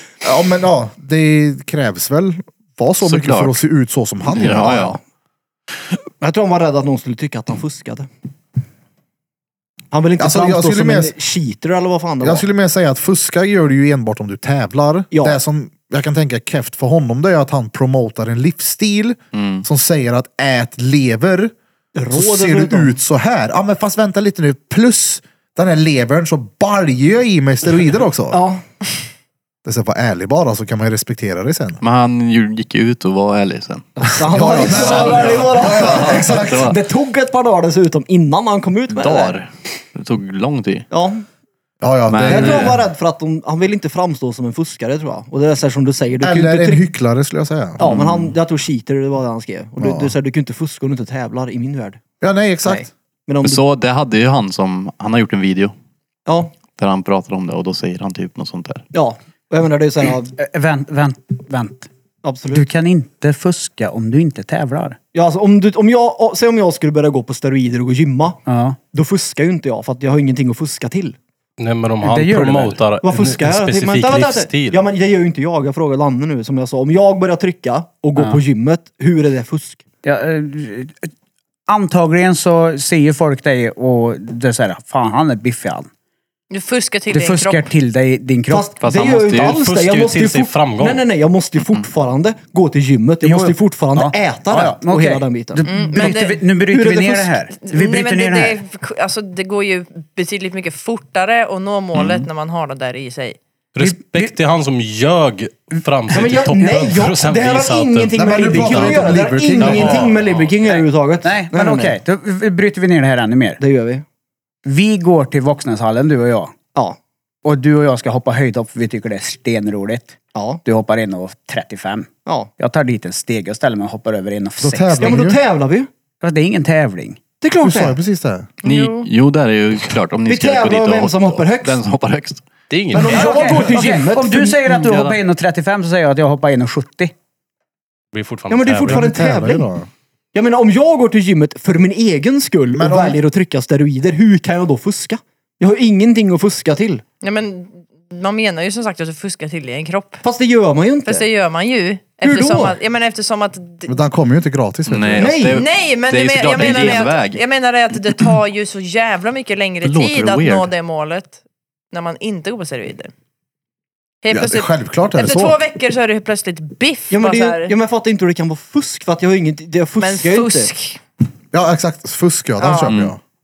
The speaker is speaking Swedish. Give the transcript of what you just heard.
Ja men ja, det krävs väl vara så mycket Såklart. för att se ut så som han gör. Ja, ja. Jag tror han var rädd att någon skulle tycka att han fuskade. Han vill inte Alltså, jag framstå skulle som en mer- cheater eller vad fan det var. Jag skulle mer säga att fuska gör du ju enbart om du tävlar. Ja. Det som jag kan tänka är keft för honom det är att han promotar en livsstil som säger att ät lever. så Mm. Råder ser runt om. du ut så här. Ja men fast vänta lite nu, plus den här levern så baljer jag i mig steroider också. Ja, Det är så här, var ärlig bara så kan man ju respektera det sen. Men han ju- gick ju ut och var ärlig sen. så han var Ja, ja, så ja, var det bara- Exakt. Det tog ett par dagar dessutom innan han kom ut med det där. Dar. Det tog lång tid. Ja, Ja, ja, Men- jag det, tror han var rädd för att de, han vill inte framstå som en fuskare tror jag. Och det är så här som du säger. Du kan ju eller inte en trycka- hycklare skulle jag säga. Ja, men han, jag tror cheater det var det han skrev. Och du, du, så här, du kan ju inte fuska om du inte tävlar i min värld. Ja, nej exakt. Nej. Men om du, Så det hade ju han som, han har gjort en video ja, där han pratar om det och då säger han typ något sånt där. ja. Och jag menar, det är så här, ja, Eh, Äh, vänt, vänt, vänt. absolut. Du kan inte fuska om du inte tävlar. Ja, alltså, om du, om jag, å- säg om jag skulle börja gå på steroider och gå och gymma. Ja. Då fuskar ju inte jag för att jag har ingenting att fuska till. Nej men om han Det gör det väl? promotar Vad en, en fuskar jag? specifik Men vänta, vänta, vänta. livsstil. Ja, men det gör ju inte jag. Jag frågar Lanne nu som jag sa. Om jag börjar trycka och gå på gymmet, hur är det fusk? Ja, eh, antagligen så ser ju folk dig och det är så här, fan han är biffig han. Du fuskar till Du din fuskar kropp. till dig din kropp. Fast det han gör jag måste inte ju- alls det. fuskar Jag ju måste till ju sig fort- framgång. Nej, nej, nej. Jag måste ju fortfarande gå till gymmet. Jag Jo, måste ju jo. fortfarande Ja. äta Ja, ja, rätt men och okej. hela den biten. Du, Mm, men det- bryter vi, nu hur är bryter det vi ner fusk? det här. Vi Nej, bryter men ner det, det här. det, alltså, det går ju betydligt mycket fortare att nå målet Mm. när man har det där i sig. Respekt till han som ljög fram Nej, sig men till jag, toppen nej, för att sen jag, det här visa har att eh, ingenting Nej, med men du Liber King pratar att inte göra. om Det har Liber King. ingenting med Liber King överhuvudtaget. Nej, men nej. okej. Då vi- bryter vi ner det här ännu mer. Det gör vi. Vi går till Voxnäshallen du och jag. Ja. Och du och jag ska hoppa höjdhopp för vi tycker det är stenroligt. Ja. Du hoppar 1,35. Ja. Jag tar dit en steg och ställer mig och hoppar över 1,60. tävlar Ja, men då tävlar vi. Fast Det är ingen tävling. Det är Du klart sa ju det. precis det. Ni, jo. där är ju klart om ni Vi ska gå tävlar dit om och vem som hoppar högst. Den som hoppar högst. Det är ingen Jag Okej, går till okej. gymmet. Om du säger att du Mm. hoppar 1,35 så säger jag att jag hoppar 1,70. Det är fortfarande Ja, men det är tävling. fortfarande en Tävlar ju tävling. då. Jag menar, om jag går till gymmet för min egen skull Men och om- väljer att trycka steroider, hur kan jag då fuska? Jag har ingenting att fuska till. Ja, men, man menar ju som sagt att du fuskar till din kropp. Fast det gör man ju inte. Fast det gör man ju. Hur Eftersom då? Att, ja, men eftersom att... d- Men den kommer ju inte gratis. Vet Nej, nej. Nej, Alltså, det, Nej, men det är du ju men, jag, såklart en menar det genväg. att, jag menar det att det tar ju så jävla mycket längre Låter tid det att nå weird? det målet när man inte går på steroider. Ja, Helt det- plötsligt, självklart är det efter så. två veckor så är det plötsligt biff. Ja men, bara det, så här. ja, men jag fattar inte hur det kan vara fusk för att jag har inget, det jag fuskar men ju inte. fusk. Ja exakt, fusk ja, den Ja. köper Mm. jag.